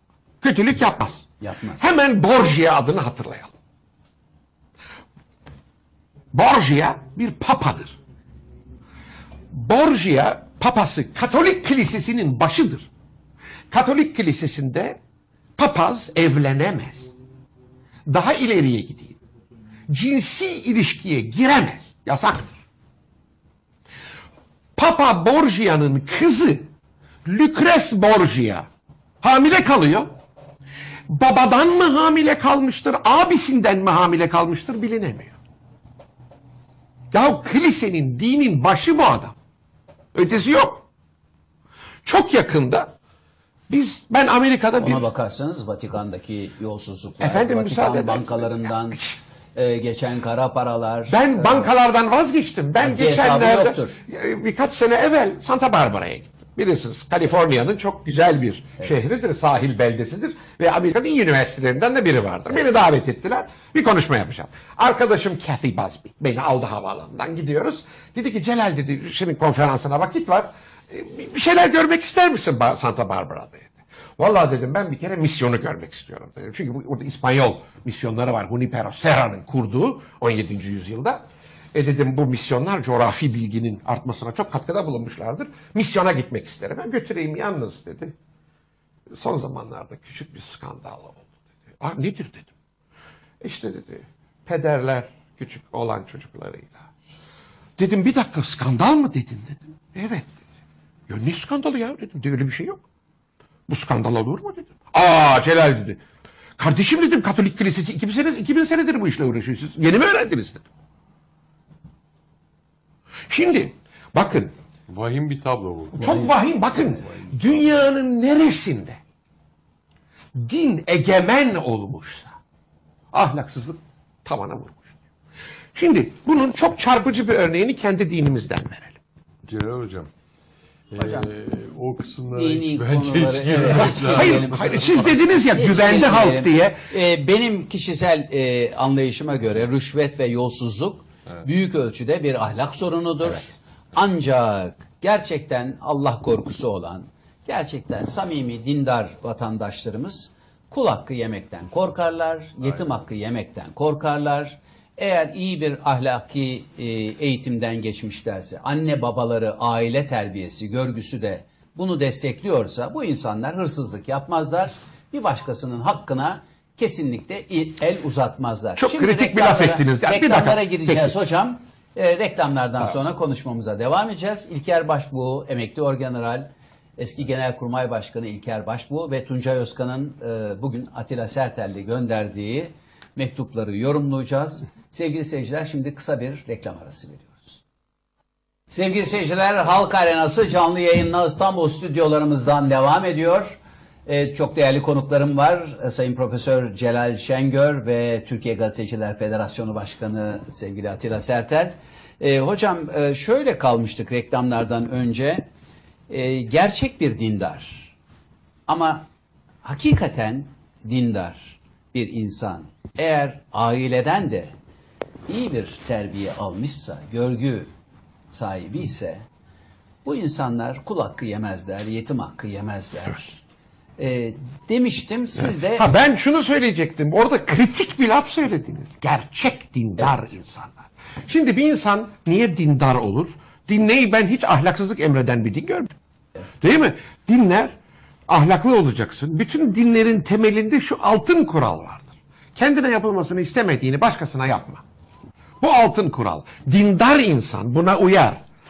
kötülük yapmaz. Yapmaz. Hemen Borgia adını hatırlayalım. Borgia bir papadır. Borgia papası Katolik kilisesinin başıdır. Katolik kilisesinde papaz evlenemez. Daha ileriye gideyim. Cinsi ilişkiye giremez. Yasaktır. Papa Borgia'nın kızı Lucrece Borgia hamile kalıyor. Babadan mı hamile kalmıştır, abisinden mi hamile kalmıştır bilinemiyor. Ya kilisenin, dinin başı bu adam. Ötesi yok. Çok yakında biz, ben Amerika'da bir... Ona bakarsanız Vatikan'daki yolsuzluklar, Efendim, Vatikan bankalarından e, geçen kara paralar. Ben bankalardan vazgeçtim. Ben Haddi geçenlerde yoktur. e, birkaç sene evvel Santa Barbara'ya gittim. Bilirsiniz Kaliforniya'nın çok güzel bir şehridir, sahil beldesidir ve Amerika'nın iyi üniversitelerinden de biri vardır. Beni davet ettiler, bir konuşma yapacağım. Arkadaşım Kathy Busby beni aldı havaalanından gidiyoruz. Dedi ki Celal dedi, şimdi konferansına vakit var. E, bir- şeyler görmek ister misin Santa Barbara'da dedi. Vallahi dedim ben bir kere misyonu görmek istiyorum dedim. Çünkü bu, orada İspanyol misyonları var. Junipero Serra'nın kurduğu 17. yüzyılda. E dedim bu misyonlar coğrafi bilginin artmasına çok katkıda bulunmuşlardır. Misyona gitmek isterim. Ben götüreyim yalnız dedi. Son zamanlarda küçük bir skandal oldu dedi. Aa, nedir dedim. İşte dedi pederler küçük olan çocuklarıyla. Dedim bir dakika skandal mı dedin dedim. Evet dedi. Ya ne skandalı ya dedim. De, öyle bir şey yok. Bu skandal olur mu dedim. Aa Celal dedi. Kardeşim dedim Katolik Kilisesi 2000, sene, 2000 senedir bu işle uğraşıyor. Siz yeni mi öğrendiniz dedim. Şimdi bakın Vahim bir tablo bu. çok vahim bakın dünyanın neresinde din egemen olmuşsa ahlaksızlık tavana vurmuştur. Şimdi bunun çok çarpıcı bir örneğini kendi dinimizden verelim. Celal Hocam. Hocam, eee, o kısımlara hiç bence konuları, hiç evet. Hayır, hayır siz dediniz ya güvende halk diye. E, benim kişisel e, anlayışıma göre rüşvet ve yolsuzluk büyük ölçüde bir ahlak sorunudur. Ancak gerçekten Allah korkusu olan, gerçekten samimi dindar vatandaşlarımız kul hakkı yemekten korkarlar, yetim hakkı yemekten korkarlar. Eğer iyi bir ahlaki e, eğitimden geçmişlerse, anne babaları, aile terbiyesi, görgüsü de bunu destekliyorsa bu insanlar hırsızlık yapmazlar. Bir başkasının hakkına kesinlikle el uzatmazlar. Çok kritik bir laf ettiniz. Ya, bir reklamlara dakika. gireceğiz hocam. E, reklamlardan sonra konuşmamıza devam edeceğiz. İlker Başbuğ, emekli orgeneral, eski Genelkurmay Başkanı İlker Başbuğ ve Tuncay Özkan'ın e, bugün Atilla Sertel'le gönderdiği mektupları yorumlayacağız. Sevgili seyirciler şimdi kısa bir reklam arası veriyoruz. Sevgili seyirciler Halk Arenası canlı yayınla İstanbul stüdyolarımızdan devam ediyor. Ee, çok değerli konuklarım var. Ee, Sayın Profesör Celal Şengör ve Türkiye Gazeteciler Federasyonu Başkanı sevgili Atilla Sertel. Ee, hocam e, şöyle kalmıştık reklamlardan önce. Ee, gerçek bir dindar ama hakikaten dindar bir insan eğer aileden de iyi bir terbiye almışsa, görgü sahibi ise bu insanlar kul hakkı yemezler, yetim hakkı yemezler. Ee, demiştim siz de Ha ben şunu söyleyecektim. Orada kritik bir laf söylediniz. Gerçek dindar insanlar. Şimdi bir insan niye dindar olur? Dinleyi ben hiç ahlaksızlık emreden bir din görmedim. Değil mi? Dinler ahlaklı olacaksın. Bütün dinlerin temelinde şu altın kural vardır. Kendine yapılmasını istemediğini başkasına yapma. Bu altın kural. Dindar insan buna uyar.